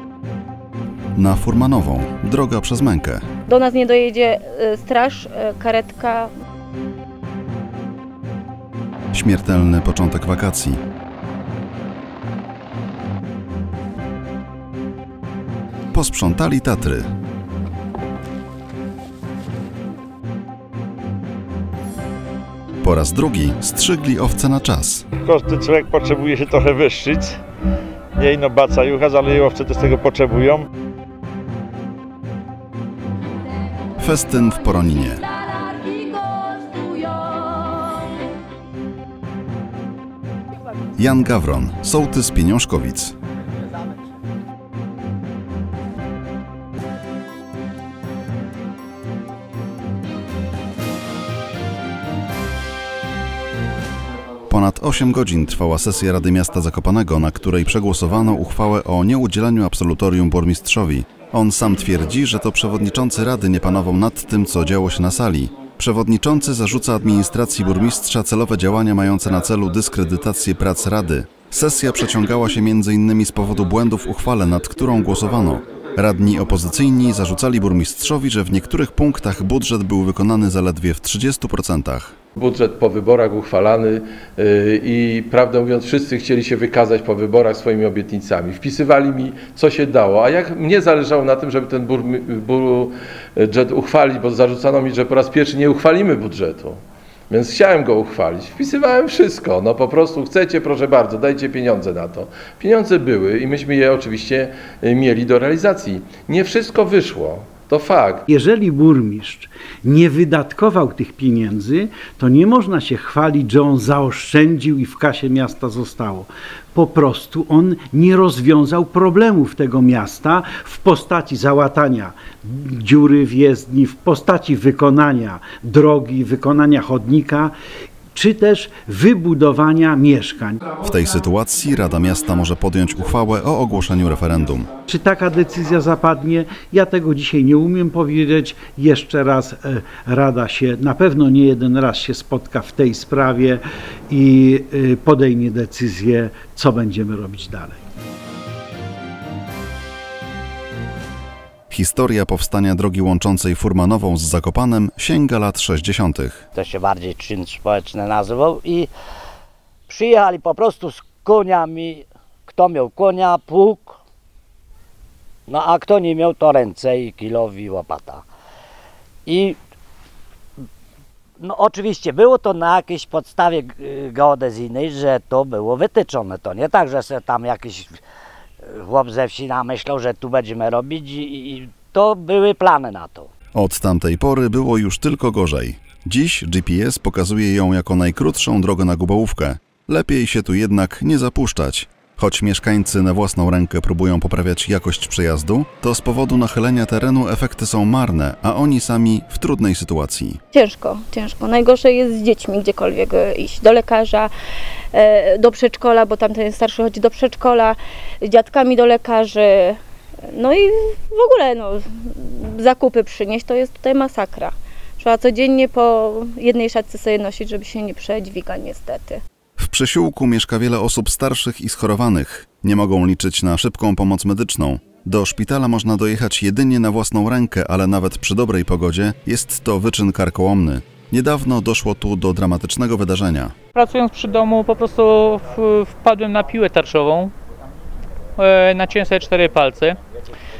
Na Furmanową, droga przez mękę. Do nas nie dojedzie y, straż, y, karetka. Śmiertelny początek wakacji. Posprzątali Tatry. Po raz drugi strzygli owce na czas. Każdy człowiek potrzebuje się trochę wyszczyć. Nie ino baca juchać, ale owce też tego potrzebują. Festyn w Poroninie. Jan Gawron, sołtys Pieniążkowic. 8 godzin trwała sesja Rady Miasta Zakopanego, na której przegłosowano uchwałę o nieudzieleniu absolutorium burmistrzowi. On sam twierdzi, że to przewodniczący Rady nie panował nad tym, co działo się na sali. Przewodniczący zarzuca administracji burmistrza celowe działania mające na celu dyskredytację prac Rady. Sesja przeciągała się m.in. z powodu błędów w uchwale, nad którą głosowano. Radni opozycyjni zarzucali burmistrzowi, że w niektórych punktach budżet był wykonany zaledwie w 30%. Budżet po wyborach uchwalany yy, i prawdę mówiąc wszyscy chcieli się wykazać po wyborach swoimi obietnicami. Wpisywali mi co się dało, a jak mnie zależało na tym, żeby ten budżet uchwalić, bo zarzucano mi, że po raz pierwszy nie uchwalimy budżetu. Więc chciałem go uchwalić. Wpisywałem wszystko. No po prostu chcecie, proszę bardzo, dajcie pieniądze na to. Pieniądze były i myśmy je oczywiście y, mieli do realizacji. Nie wszystko wyszło. To fakt. Jeżeli burmistrz nie wydatkował tych pieniędzy, to nie można się chwalić, że on zaoszczędził i w kasie miasta zostało. Po prostu on nie rozwiązał problemów tego miasta w postaci załatania dziury w jezdni, w postaci wykonania drogi, wykonania chodnika czy też wybudowania mieszkań. W tej sytuacji Rada Miasta może podjąć uchwałę o ogłoszeniu referendum. Czy taka decyzja zapadnie? Ja tego dzisiaj nie umiem powiedzieć. Jeszcze raz e, Rada się, na pewno nie jeden raz się spotka w tej sprawie i e, podejmie decyzję, co będziemy robić dalej. Historia powstania drogi łączącej Furmanową z Zakopanem sięga lat 60. to się bardziej czyn społeczny nazywał i przyjechali po prostu z koniami, kto miał konia, pług, no a kto nie miał to ręce i kilow i łopata. I no oczywiście było to na jakiejś podstawie geodezyjnej, że to było wytyczone. To nie tak, że se tam jakiś chłop ze wsi namyślał, że tu będziemy robić i, i to były plany na to. Od tamtej pory było już tylko gorzej. Dziś GPS pokazuje ją jako najkrótszą drogę na Gubałówkę. Lepiej się tu jednak nie zapuszczać. Choć mieszkańcy na własną rękę próbują poprawiać jakość przejazdu, to z powodu nachylenia terenu efekty są marne, a oni sami w trudnej sytuacji. Ciężko, ciężko. Najgorsze jest z dziećmi gdziekolwiek e, iść. Do lekarza, e, do przedszkola, bo tamten starszy chodzi do przedszkola, z dziadkami do lekarzy. No i w ogóle no, zakupy przynieść to jest tutaj masakra. Trzeba codziennie po jednej szatce sobie nosić, żeby się nie przedźwigać niestety. Przysiłku mieszka wiele osób starszych i schorowanych. Nie mogą liczyć na szybką pomoc medyczną. Do szpitala można dojechać jedynie na własną rękę, ale nawet przy dobrej pogodzie jest to wyczyn karkołomny. Niedawno doszło tu do dramatycznego wydarzenia. Pracując przy domu po prostu wpadłem na piłę tarczową. E, Naciąłem sobie cztery palce.